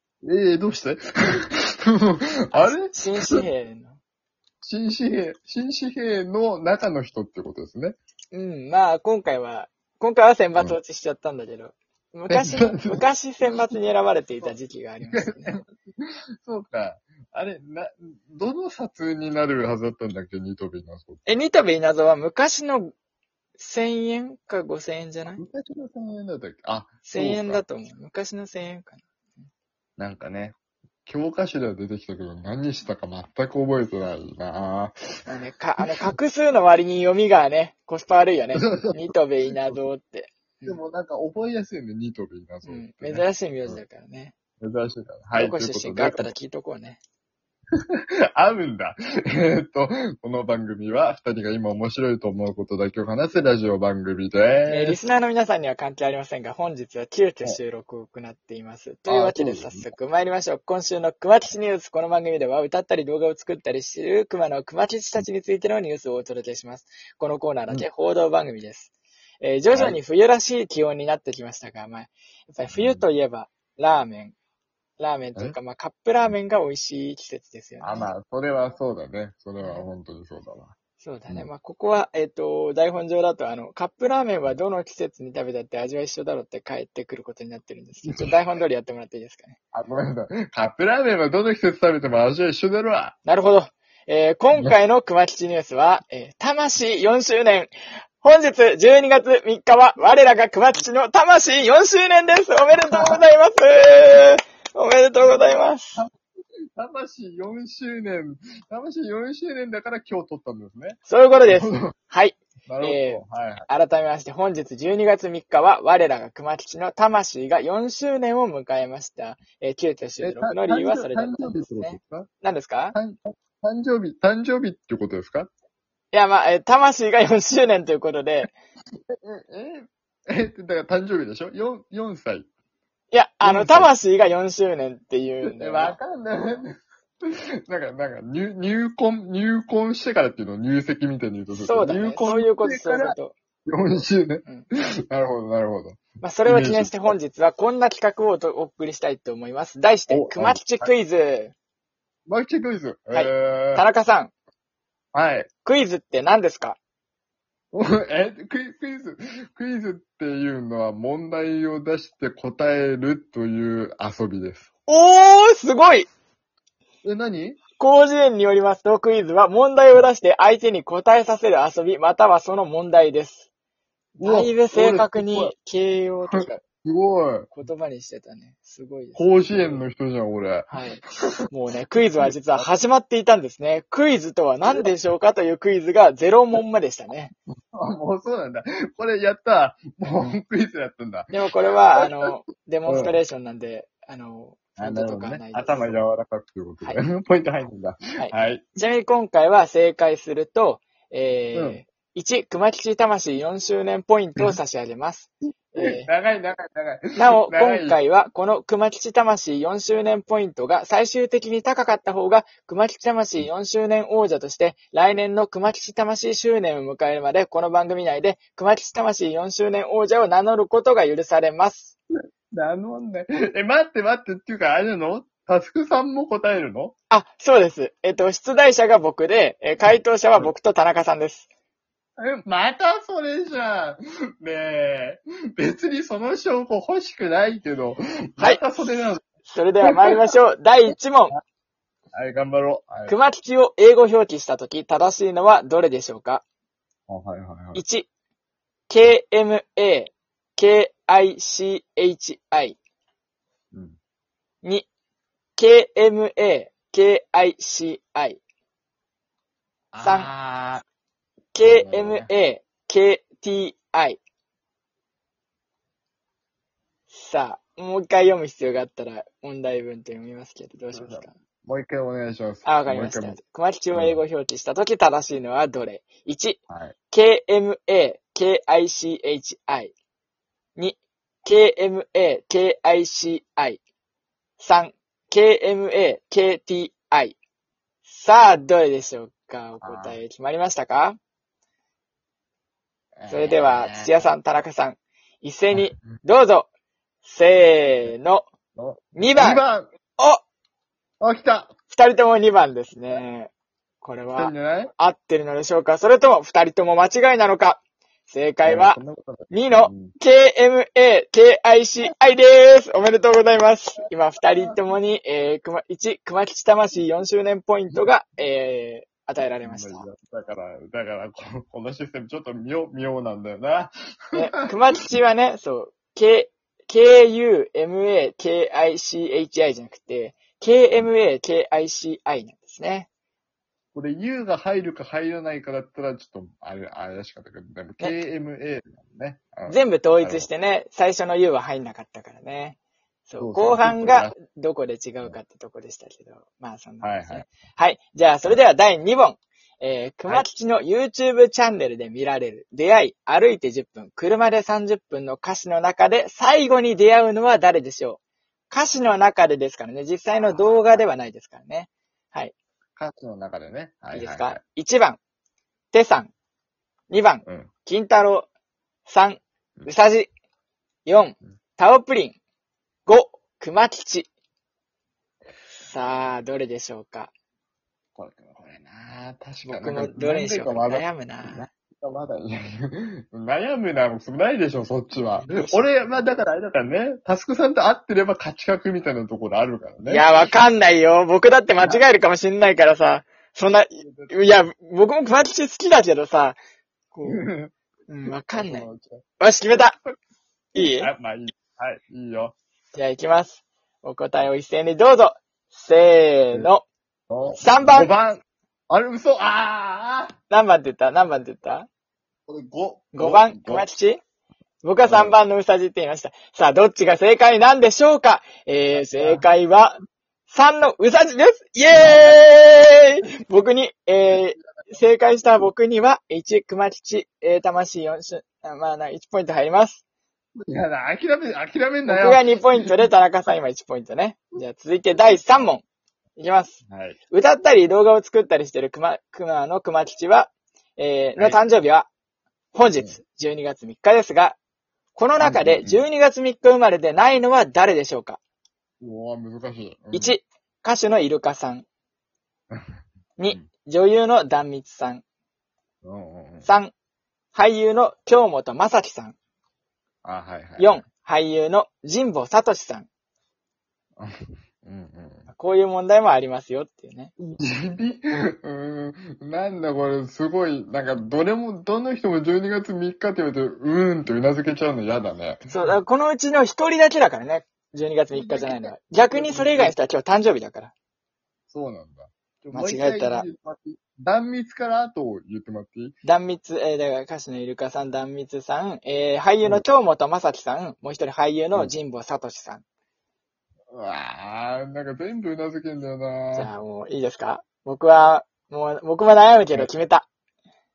ええどうして あれ新紙幣 の。新紙幣、新紙幣の中の人ってことですね。うん、まあ、今回は、今回は選抜落ちしちゃったんだけど、昔選抜落、ち昔選抜に選ばれていた時期がありますね。そうか。あれ、な、どの札になるはずだったんだっけニトビの札。え、二戸部稲造は昔の1000円か5000円じゃない昔の3円だったっけあ、 ?1000 円だと思う。昔の1000円かな。なんかね、教科書では出てきたけど何したか全く覚えてないなぁ。あのね、か、あの、画数の割に読みがね、コスパ悪いよねそうそう。二戸部稲造って。でもなんか覚えやすいよね、ニトビのう札っん、てね、珍しい名字だからね。珍しいから。はどい、こという出こと身でかあったら聞いとこうね。合うんだ。えーっと、この番組は二人が今面白いと思うことだけを話すラジオ番組えーでリす。スナーの皆さんには関係ありませんが、本日は急遽収録を行っています。というわけでそうで早すね速参りましょう。今週の熊吉ニュース。この番組では歌ったり動画を作ったりしている熊の熊吉たちについてのニュースをお届けします。このコーナーだけ報道番組です。えー徐々に冬らしい気温になってきましたが、まあ、やっぱり冬といえば、ラーメン。ラーメンというか、まあ、カップラーメンが美味しい季節ですよね。あ、まあ、それはそうだね。それは本当にそうだわ。そうだね。うんまあ、ここは、えっ、と、台本上だと、あの、カップラーメンはどの季節に食べたって味は一緒だろって帰ってくることになってるんですけど、ちょっと台本通りやってもらっていいですかね。あ、ごめんなさい。カップラーメンはどの季節食べても味は一緒だろわ。なるほど。えー今回の熊吉ニュースは、えー魂4周年。本日12月3日は、我らが熊吉の魂4周年ですおめでとうございますおめでとうございます魂4周年、魂4周年だから今日撮ったんですね。そういうこ とです。はい。なるほど。えはいはい。改めまして、本日12月3日は、我らが熊吉の魂が4周年を迎えました。えー、急遽収録の理由はそれだったんですね。か何ですか誕誕生日、誕生日ってことですかいや、まあ、えー魂が4周年ということで、え、え、え、だから誕生日でしょ ?4、4歳。いや、あうの、ん魂が4周年っていうんだよわな。かんない。なんか、なんか、入、入婚、入婚してからっていうのを入籍みたいに言うとするそうだ入ね。婚そういうこと、してそうかいうこらと。 4周年。うんなるほど、なるほど。まあ、それを記念して本日はこんな企画をおとお送りしたいと思います。題してお、熊吉クイズ。マキチェクイズ。はいえー田中さん、はい。 クイズって何ですかえ、クイクイズ、クイズっていうのは問題を出して答えるという遊びです。おー、すごいえ、何広辞苑によりますと、クイズは問題を出して相手に答えさせる遊び、またはその問題です。だいぶ正確に形容とかすごい。言葉にしてたね。すごいです。甲子園の人じゃん、俺。はい。もうね、クイズは実は始まっていたんですね。クイズとは何でしょうかというクイズが0問目でしたね。あ、もうそうなんだ。これやった。もうクイズやったんだ。でもこれは、あの、デモンストレーションなんで、あの、あ、ポイなるントほどとかはねない。です頭柔らかくということで。ポイント入るんだ。はいはい。ちなみに今回は正解すると、えーうん1、熊吉魂4周年ポイントを差し上げます。え長い長い長い。ーな お、長い今回はこの熊吉魂4周年ポイントが最終的に高かった方が、熊吉魂4周年王者として、来年の熊吉魂周年を迎えるまで、この番組内で熊吉魂4周年王者を名乗ることが許されます。名乗んない。え、待って待ってっていうか、あれなのタスクさんも答えるのあ、そうです。えっと、出題者が僕で、えー回答者は僕と田中さんです。え、またそれじゃん。ねえ。別にその証拠欲しくないけど。はいまたそれなの。それでは参りましょ う。第1問。はい、頑張ろう。はい。熊吉を英語表記したとき、正しいのはどれでしょうかあはいはいはい。 ?1、KMA、KICHI。うん。 2、KMA、KICI。三あ KMA、KTI。さあ、もう一回読む必要があったら、問題文と読みますけど、どうしますかーもう一回お願いします。あ、わかりましもうた一。熊吉を英語表記したとき、正しいのはどれ ?1、回はい。 KMA, KICHI。2、KMA, KICI。3、KMA, KTI。さあ、どれでしょうかお答え決まりましたかそれでは、土屋ん。さん、田中さん。一斉に、どうぞ。せーの。2番。 2番おあ、来た二人とも2番ですね。これ来たんはじゃない合ってるのでしょうかそれとも二人とも間違いなのか正解はそんなことない2のうん KMAKICI でーすおめでとうございます今二人ともに、えー、熊、1、熊吉魂4周年ポイントが、えー、与えられました。だから、だからこ、このシステムちょっと妙、妙なんだよな。ね、熊吉はね、そう、K、KUMAKICHI じゃなくて、KMAKICI なんですね。これ U が入るか入らないかだったら、ちょっと、あれ、怪しかったけど、でも KMA だもんね。うん全部統一してね、最初の U は入んなかったからね。そ、そううそう後半がどこで違うかってとこでしたけど、まあそんなはい感はいじ、ね。はい、じゃあ、それでは第2問。えー、熊吉の YouTube チャンネルで見られる、出会い、歩いて10分、車で30分の歌詞の中で最後に出会うのは誰でしょう歌詞の中でですからね、実際の動画ではないですからね。はい。歌詞の中でね。はいいですはかい ?1 番、手さん。2番、はいうん。金太郎。三、うんうさじ。四うん、タオプリン。五、熊吉。さあ、どれでしょうかこれ、これな確か僕なんのかどれにしようかなんでか悩むな。まだ、まだいやいや悩むな、少ないでしょ、そっちはどうし。よう俺、まあだからあれだからね、タスクさんと合ってれば価値格みたいなところあるからね。い や、わかんないよ。僕だって間違えるかもしんないからさ。そんな、いや、僕も熊吉好きだけどさ。こううん、 うん、わかんない。そうよし、決 めたいいあ、まあいい。はい、いいよ。じゃあ行きます。お答えを一斉にどうぞ。せーの。三番5番あれ、嘘あー何番って言った何番って言ったこれ五5番、五熊吉僕は3番のうさじって言いました。さあ、どっちが正解なんでしょうかえー、正解は、3のうさじですイエーイ僕に、えー、正解した僕には、1、熊吉、えー、魂4種、あまあな、1ポイント入ります。いやだ、諦め、諦めん僕ながよ。 2ポイントで、田中さん今1ポイントね。じゃあ、続いて第3問。いきます。はい。歌ったり動画を作ったりしてる熊、熊の熊吉は、えー、のはい誕生日は、本日、12月3日ですが、この中うでん12月3日生まれでないのは誰でしょうか、うわ難しい。うん ?1、歌手のイルカ さん。う2ん、女優の壇蜜さん。うんうんうん3、俳優の京本正樹さん。あ、はいはい。 4、俳優の神保聡さん。うんこういう問題もありますよっていうね。うん。地味うーん。なんだこれ、すごい、なんか、どれも、どの人も12月3日って言われて、うーんとうなずけちゃうの嫌だね。そう、だからこのうちの一人だけだからね。12月3日じゃないのは。逆にそれ以外の人は今日誕生日だから。そうなんだ。間違えたらもう一回言ってもらっていい。断密から後を言ってもらっていい断密、えーだから歌手のイルカさん、断密さん、えー俳優の京本正樹さん、もう一人俳優の神保聡さん。うわー、なんか全部うなずけんだよじなゃあもういいですか僕は、もう、僕も悩むけど決めた。